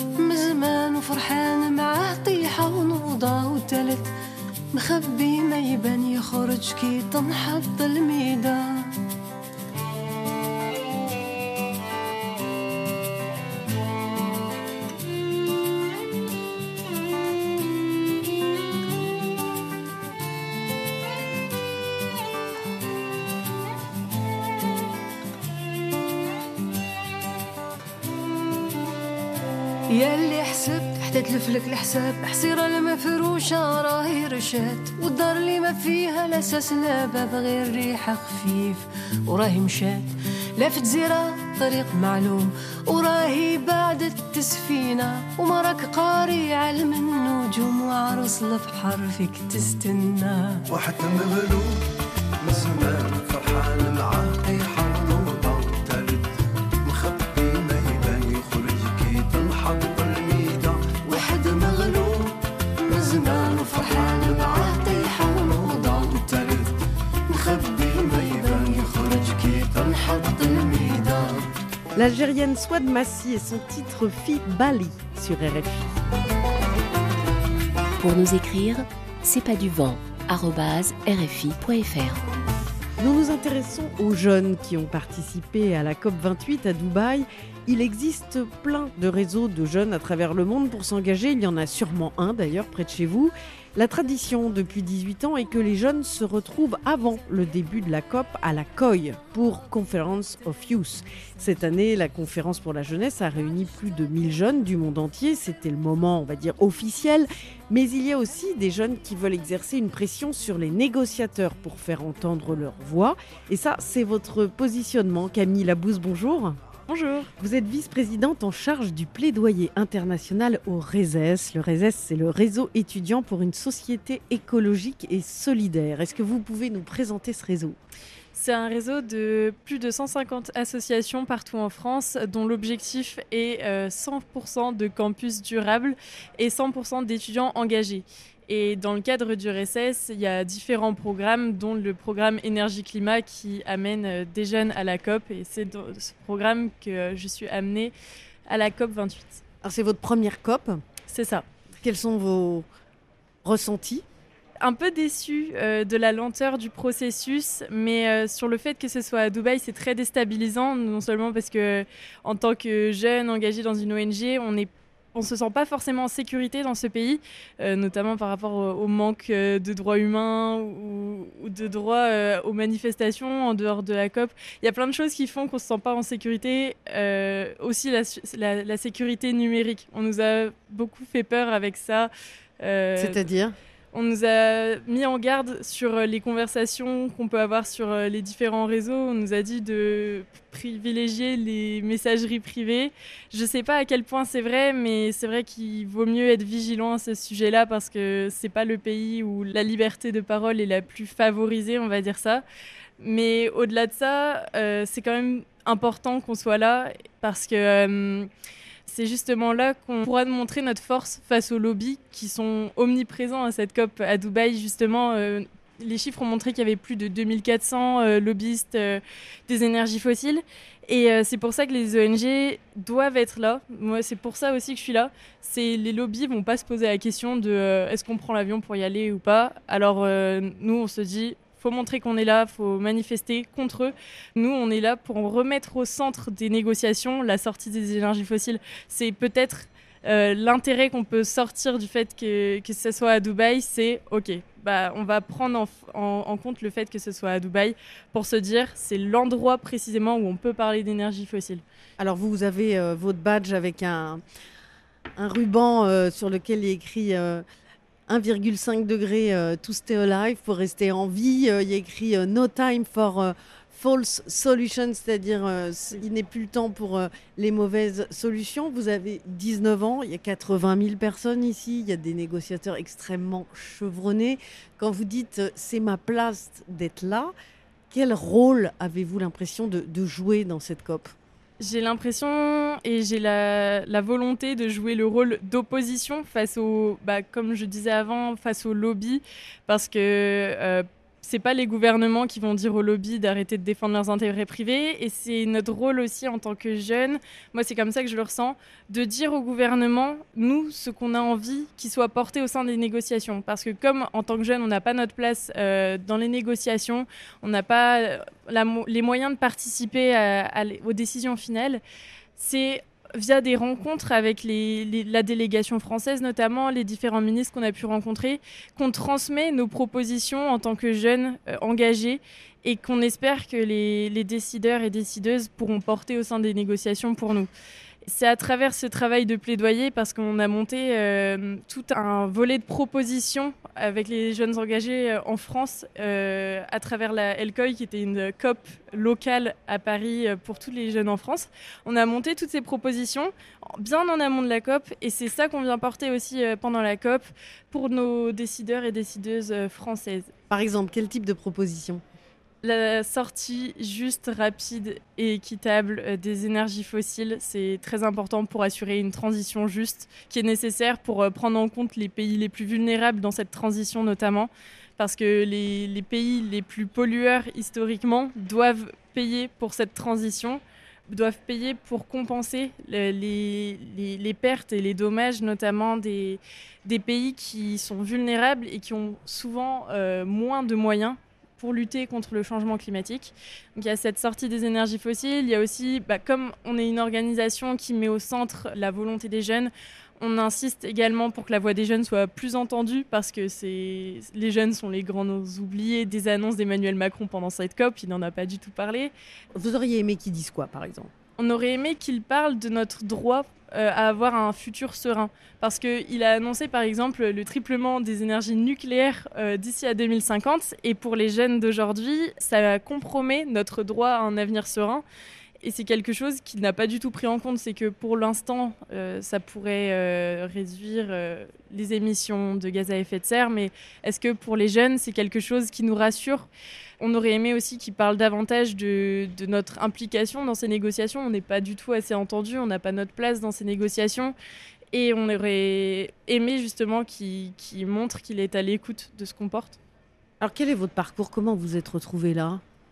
من زمان وفرحان معاه طيحة ونوضة وتلت مخبي ما يبان يخرج كي تنحط الميدة تلفلك الحساب حصيرة المفروشة راهي رشات والدار اللي ما فيها لا ساس لا باب غير ريحة خفيف. وراهي مشات لا في جزيرة طريق معلوم. وراهي بعد التسفينة ومراك قاري علم النجوم. وعروس فيك تستنى. واحد مغلوب من زمان فرحان. L'Algérienne Swad Massi et son titre Fi Bali sur RFI. Pour nous écrire, c'est pas du vent, rfi.fr. Nous nous intéressons aux jeunes qui ont participé à la COP28 à Dubaï. Il existe plein de réseaux de jeunes à travers le monde pour s'engager. Il y en a sûrement un d'ailleurs près de chez vous. La tradition depuis 18 ans est que les jeunes se retrouvent avant le début de la COP à la COI pour Conference of Youth. Cette année, la conférence pour la jeunesse a réuni plus de 1000 jeunes du monde entier. C'était le moment, on va dire, officiel. Mais il y a aussi des jeunes qui veulent exercer une pression sur les négociateurs pour faire entendre leur voix. Et ça, c'est votre positionnement. Camille Labousse, bonjour. Bonjour. Vous êtes vice-présidente en charge du plaidoyer international au RESES. Le RESES, c'est le réseau étudiant pour une société écologique et solidaire. Est-ce que vous pouvez nous présenter ce réseau? C'est un réseau de plus de 150 associations partout en France dont l'objectif est 100% de campus durables et 100% d'étudiants engagés. Et dans le cadre du RSS, il y a différents programmes, dont le programme Énergie-Climat qui amène des jeunes à la COP. Et c'est dans ce programme que je suis amenée à la COP 28. Alors c'est votre première COP C'est ça. Quels sont vos ressentis? Un peu déçu euh, de la lenteur du processus, mais euh, sur le fait que ce soit à Dubaï, c'est très déstabilisant, non seulement parce que en tant que jeune engagé dans une ONG, on est on se sent pas forcément en sécurité dans ce pays, euh, notamment par rapport au, manque de droits humains ou, de droits aux manifestations en dehors de la COP. Il y a plein de choses qui font qu'on se sent pas en sécurité. Aussi la, sécurité numérique. On nous a beaucoup fait peur avec ça. C'est-à-dire? On nous a mis en garde sur les conversations qu'on peut avoir sur les différents réseaux. On nous a dit de privilégier les messageries privées. Je ne sais pas à quel point c'est vrai, mais c'est vrai qu'il vaut mieux être vigilant à ce sujet-là parce que c'est pas le pays où la liberté de parole est la plus favorisée, on va dire ça. Mais au-delà de ça, euh, c'est quand même important qu'on soit là parce que euh, c'est justement là qu'on pourra montrer notre force face aux lobbies qui sont omniprésents à cette COP à Dubaï. Justement, euh, les chiffres ont montré qu'il y avait plus de 2400 euh, lobbyistes euh, des énergies fossiles. Et euh, c'est pour ça que les ONG doivent être là. Moi, c'est pour ça aussi que je suis là. Les lobbies vont pas se poser la question de est-ce qu'on prend l'avion pour y aller ou pas? Alors nous, on se dit faut montrer qu'on est là, faut manifester contre eux. Nous, on est là pour remettre au centre des négociations la sortie des énergies fossiles. C'est peut-être euh, l'intérêt qu'on peut sortir du fait que, que ce soit à Dubaï, c'est OK, bah, on va prendre en, compte le fait que ce soit à Dubaï pour se dire c'est l'endroit précisément où on peut parler d'énergie fossile. Alors vous, vous avez euh, votre badge avec un, un ruban euh, sur lequel il est écrit 1,5 degré euh, to stay alive pour rester en vie. Euh, il y a écrit euh, no time for false solutions, c'est-à-dire euh, il n'est plus le temps pour euh, les mauvaises solutions. Vous avez 19 ans, il y a 80 000 personnes ici, il y a des négociateurs extrêmement chevronnés. Quand vous dites euh, c'est ma place d'être là, quel rôle avez-vous l'impression de- de jouer dans cette COP? J'ai l'impression et j'ai la, volonté de jouer le rôle d'opposition face au, bah, comme je disais avant, face au lobby, parce que euh, c'est pas les gouvernements qui vont dire au lobby d'arrêter de défendre leurs intérêts privés, et c'est notre rôle aussi en tant que jeunes. Moi, c'est comme ça que je le ressens, de dire au gouvernement, nous, ce qu'on a envie qui soit porté au sein des négociations, parce que comme en tant que jeunes, on n'a pas notre place euh, dans les négociations, on n'a pas euh, les moyens de participer aux décisions finales, c'est via des rencontres avec la délégation française, notamment les différents ministres qu'on a pu rencontrer, qu'on transmet nos propositions en tant que jeunes euh, engagés et qu'on espère que les décideurs et décideuses pourront porter au sein des négociations pour nous. C'est à travers ce travail de plaidoyer, parce qu'on a monté euh, tout un volet de propositions avec les jeunes engagés euh, en France, euh, à travers la LCOI, qui était une COP locale à Paris pour tous les jeunes en France. On a monté toutes ces propositions bien en amont de la COP, et c'est ça qu'on vient porter aussi pendant la COP pour nos décideurs et décideuses françaises. Par exemple, quel type de proposition? La sortie juste, rapide et équitable euh, des énergies fossiles, c'est très important pour assurer une transition juste qui est nécessaire pour euh, prendre en compte les pays les plus vulnérables dans cette transition notamment. Parce que les, pays les plus pollueurs historiquement doivent payer pour cette transition, doivent payer pour compenser le- les, pertes et les dommages notamment des, des pays qui sont vulnérables et qui ont souvent euh, moins de moyens pour lutter contre le changement climatique. Donc il y a cette sortie des énergies fossiles, il y a aussi, bah, comme on est une organisation qui met au centre la volonté des jeunes, on insiste également pour que la voix des jeunes soit plus entendue parce que les jeunes sont les grands oubliés des annonces d'Emmanuel Macron pendant cette COP, il n'en a pas du tout parlé. Vous auriez aimé qu'ils disent quoi, par exemple? On aurait aimé qu'il parle de notre droit euh, à avoir un futur serein. Parce qu'il a annoncé, par exemple, le triplement des énergies nucléaires euh, d'ici à 2050. Et pour les jeunes d'aujourd'hui, ça compromet notre droit à un avenir serein. Et c'est quelque chose qu'il n'a pas du tout pris en compte. C'est que pour l'instant, euh, ça pourrait réduire les émissions de gaz à effet de serre. Mais est-ce que pour les jeunes, c'est quelque chose qui nous rassure? On aurait aimé aussi qu'il parle davantage de, de notre implication dans ces négociations. On n'est pas du tout assez entendu, on n'a pas notre place dans ces négociations. Et on aurait aimé justement qu'il montre qu'il est à l'écoute de ce qu'on porte. Alors quel est votre parcours? Comment vous êtes retrouvé là?